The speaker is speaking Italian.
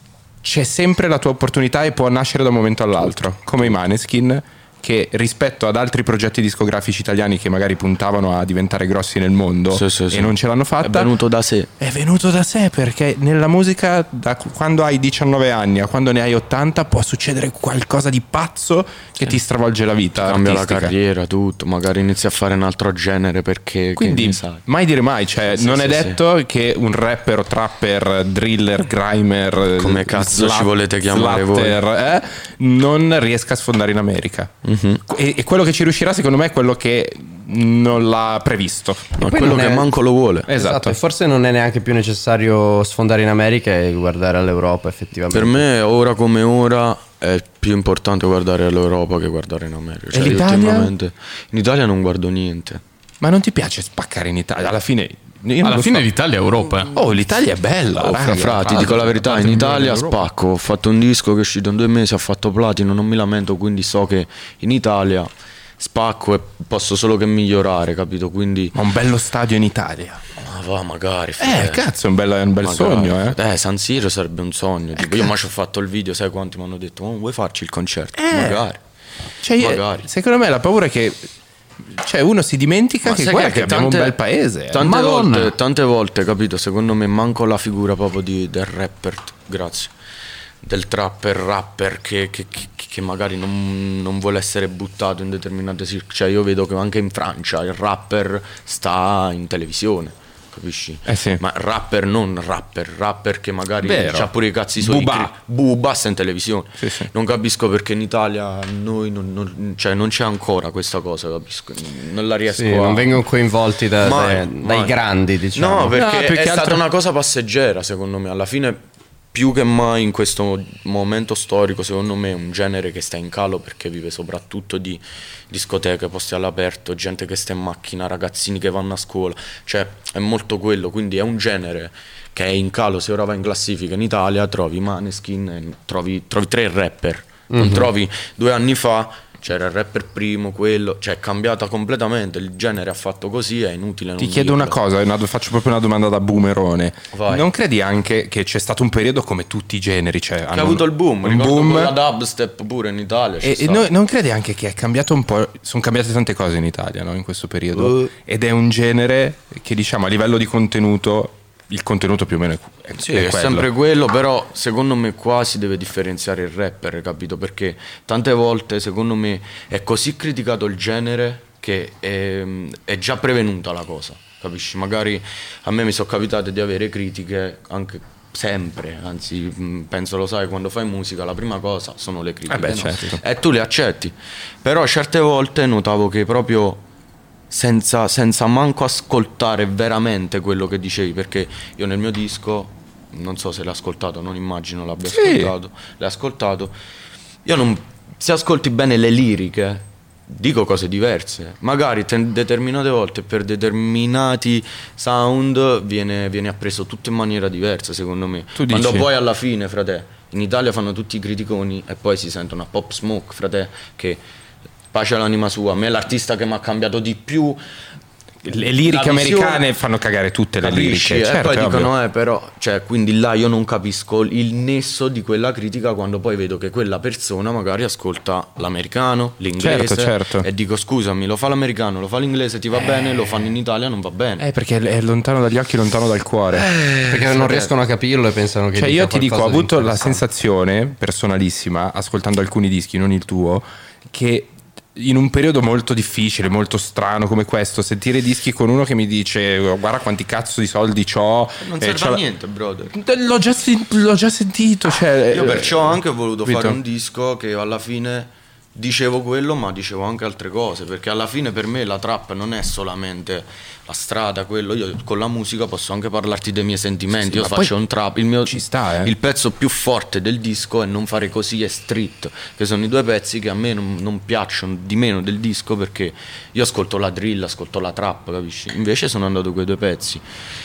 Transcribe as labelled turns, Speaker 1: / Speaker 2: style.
Speaker 1: c'è sempre la tua opportunità e può nascere da un momento all'altro, come i Maneskin che rispetto ad altri progetti discografici italiani che magari puntavano a diventare grossi nel mondo
Speaker 2: Sì, sì, sì.
Speaker 1: Oh, e non ce l'hanno fatta,
Speaker 2: È venuto da sé.
Speaker 1: è venuto da sé perché nella musica da qu- quando hai 19 anni a quando ne hai 80 può succedere qualcosa di pazzo che ti stravolge la vita,
Speaker 2: Cambia la
Speaker 1: artistica.
Speaker 2: carriera, tutto. Magari inizia a fare un altro genere perché. che
Speaker 1: Quindi
Speaker 2: ne sai.
Speaker 1: mai dire mai, cioè
Speaker 2: Sì,
Speaker 1: non
Speaker 2: sì,
Speaker 1: è
Speaker 2: sì.
Speaker 1: detto che un rapper o trapper, driller, grimer,
Speaker 2: Come cazzo ci volete chiamare voi.
Speaker 1: voi, non riesca a sfondare in America.
Speaker 2: Mhm.
Speaker 1: E, e quello che ci riuscirà secondo me è quello che non l'ha previsto.
Speaker 2: Ma
Speaker 3: poi
Speaker 2: quello
Speaker 3: non
Speaker 2: che
Speaker 3: è-
Speaker 2: manco lo vuole.
Speaker 1: Esatto.
Speaker 3: e forse non è neanche più necessario sfondare in America e guardare all'Europa effettivamente.
Speaker 2: Per me, ora come ora, è più importante guardare all'Europa che guardare in America. Cioè, io
Speaker 1: l'Italia?
Speaker 2: ultimamente in Italia non guardo niente.
Speaker 1: Ma non ti piace spaccare in Italia? Alla fine... io non
Speaker 4: Alla
Speaker 1: lo
Speaker 4: fine
Speaker 1: so.
Speaker 4: l'Italia è Europa.
Speaker 1: Oh, l'Italia è bella.
Speaker 2: Oh,
Speaker 1: raga.
Speaker 2: fra, fra, ti dico la verità, in Italia spacco, ho fatto un disco che è uscito in due mesi, ha fatto platino, non mi lamento, quindi so che in Italia spacco e posso solo che migliorare, capito? Quindi,
Speaker 1: Ma un bello stadio in Italia.
Speaker 2: ma va magari.
Speaker 1: Eh,
Speaker 2: fra,
Speaker 1: cazzo, è un bel, è un bel
Speaker 2: magari.
Speaker 1: sogno, eh.
Speaker 2: San Siro sarebbe un sogno. tipo, io ma ci ho fatto il video, sai quanti mi hanno detto, "Oh, vuoi farci il concerto? Magari.
Speaker 1: Cioè, io-
Speaker 2: Magari.
Speaker 1: secondo me la paura è che cioè, uno si dimentica
Speaker 2: Ma
Speaker 1: che
Speaker 2: sai
Speaker 1: guarda
Speaker 2: che
Speaker 1: che abbiamo
Speaker 2: tante-
Speaker 1: un bel paese. eh.
Speaker 2: Tante
Speaker 4: Madonna.
Speaker 2: volte, tante volte, capito? Secondo me manco la figura proprio di- del rapper, grazie. Del trapper, rapper che, che- che- che magari non, non vuole essere buttato in determinate circostanze. Cioè, io vedo che anche in Francia il rapper sta in televisione, capisci?
Speaker 1: Eh sì.
Speaker 2: Ma rapper non rapper, rapper che magari
Speaker 1: Vero.
Speaker 2: ha pure i cazzi suoi.
Speaker 1: Bubà.
Speaker 2: cri- Bubba sta in televisione.
Speaker 1: Sì, sì.
Speaker 2: Non capisco perché in Italia noi non, non- cioè, non c'è ancora questa cosa, capisco? Non la riesco
Speaker 3: Sì,
Speaker 2: a
Speaker 3: non vengono coinvolti da-
Speaker 2: Mai,
Speaker 3: dai,
Speaker 2: mai.
Speaker 3: dai grandi, diciamo.
Speaker 2: No, perché
Speaker 1: No, più
Speaker 2: è
Speaker 1: che
Speaker 2: stata
Speaker 1: altro-
Speaker 2: una cosa passeggera, secondo me. Alla fine, più che mai in questo momento storico, secondo me, è un genere che sta in calo perché vive soprattutto di discoteche, posti all'aperto, gente che sta in macchina, ragazzini che vanno a scuola. Cioè, è molto quello. Quindi è un genere che è in calo. Se ora vai in classifica in Italia, trovi Maneskin, e trovi, trovi tre rapper.
Speaker 1: Mhm.
Speaker 2: Non trovi due anni fa. C'era il rapper primo, quello, cioè è cambiata completamente. Il genere ha fatto così, è inutile.
Speaker 1: Ti chiedo una cosa, una- faccio proprio una domanda da boomerone.
Speaker 2: Vai.
Speaker 1: Non credi anche che c'è stato un periodo come tutti i generi? Cioè,
Speaker 2: Che ha avuto il boom,
Speaker 1: un
Speaker 2: ricordo
Speaker 1: boom.
Speaker 2: quella dubstep pure in Italia. c'è
Speaker 1: E, e
Speaker 2: stata.
Speaker 1: no- non credi anche che è cambiato un po'? Sono cambiate tante cose in Italia no? in questo periodo.
Speaker 2: Uh.
Speaker 1: Ed è un genere che diciamo a livello di contenuto, il contenuto più o meno è, è-
Speaker 2: Sì,
Speaker 1: è
Speaker 2: è
Speaker 1: quello.
Speaker 2: sempre quello, però secondo me qua si deve differenziare il rapper, capito? Perché tante volte secondo me è così criticato il genere che ehm, è, già prevenuta la cosa, capisci? Magari a me mi sono capitate di avere critiche anche sempre, anzi mh, penso lo sai, quando fai musica la prima cosa sono le critiche.
Speaker 1: Eh beh,
Speaker 2: no?
Speaker 1: certo.
Speaker 2: E tu le accetti, però certe volte notavo che proprio senza, senza manco ascoltare veramente quello che dicevi, perché io nel mio disco, non so se l'hai ascoltato, non immagino l'abbia
Speaker 1: Sì.
Speaker 2: ascoltato, l'hai ascoltato, io non, se ascolti bene le liriche, dico cose diverse, magari te- determinate volte per determinati sound viene, viene appreso tutto in maniera diversa, secondo me.
Speaker 1: Tu
Speaker 2: Quando
Speaker 1: dici?
Speaker 2: poi alla fine, frate, in Italia fanno tutti i criticoni e poi si sentono a Pop Smoke, frate, che pace all'anima sua, a me è l'artista che mi ha cambiato di più
Speaker 1: le liriche
Speaker 2: La visione-
Speaker 1: americane fanno cagare tutte le
Speaker 2: Capisci?
Speaker 1: liriche. Certo,
Speaker 2: e poi
Speaker 1: è ovvio.
Speaker 2: dicono, eh, però, cioè, quindi là io non capisco il nesso di quella critica quando poi vedo che quella persona magari ascolta l'americano, l'inglese.
Speaker 1: Certo, certo.
Speaker 2: E dico, scusami, lo fa l'americano, lo fa l'inglese, ti va bene, lo fanno in Italia, non va bene.
Speaker 1: Eh, perché è lontano dagli occhi, lontano dal cuore.
Speaker 2: Eh,
Speaker 3: Perché non riescono a capirlo e pensano che.
Speaker 1: Cioè,
Speaker 3: dica
Speaker 1: io ti dico, ho
Speaker 3: qualcosa di
Speaker 1: avuto la
Speaker 3: interessante.
Speaker 1: sensazione personalissima, ascoltando alcuni dischi, non il tuo, che in un periodo molto difficile, molto strano come questo, sentire dischi con uno che mi dice "Oh, guarda quanti cazzo di soldi eh, ho.
Speaker 2: Eh, non serve a niente, brother.
Speaker 1: Eh, L'ho già, sen- l'ho già sentito. Cioè,
Speaker 2: Io
Speaker 1: eh,
Speaker 2: perciò anche ho voluto
Speaker 1: capito?
Speaker 2: fare un disco che alla fine dicevo quello, ma dicevo anche altre cose, perché alla fine per me la trap non è solamente la strada, quello, io con la musica posso anche parlarti dei miei sentimenti, io
Speaker 1: ma
Speaker 2: faccio
Speaker 1: poi
Speaker 2: un trap, il mio
Speaker 1: ci sta, eh.
Speaker 2: il pezzo più forte del disco è Non fare così è street, che sono i due pezzi che a me non, non piacciono di meno del disco perché io ascolto la drill, ascolto la trap, capisci? Invece sono andato quei due pezzi.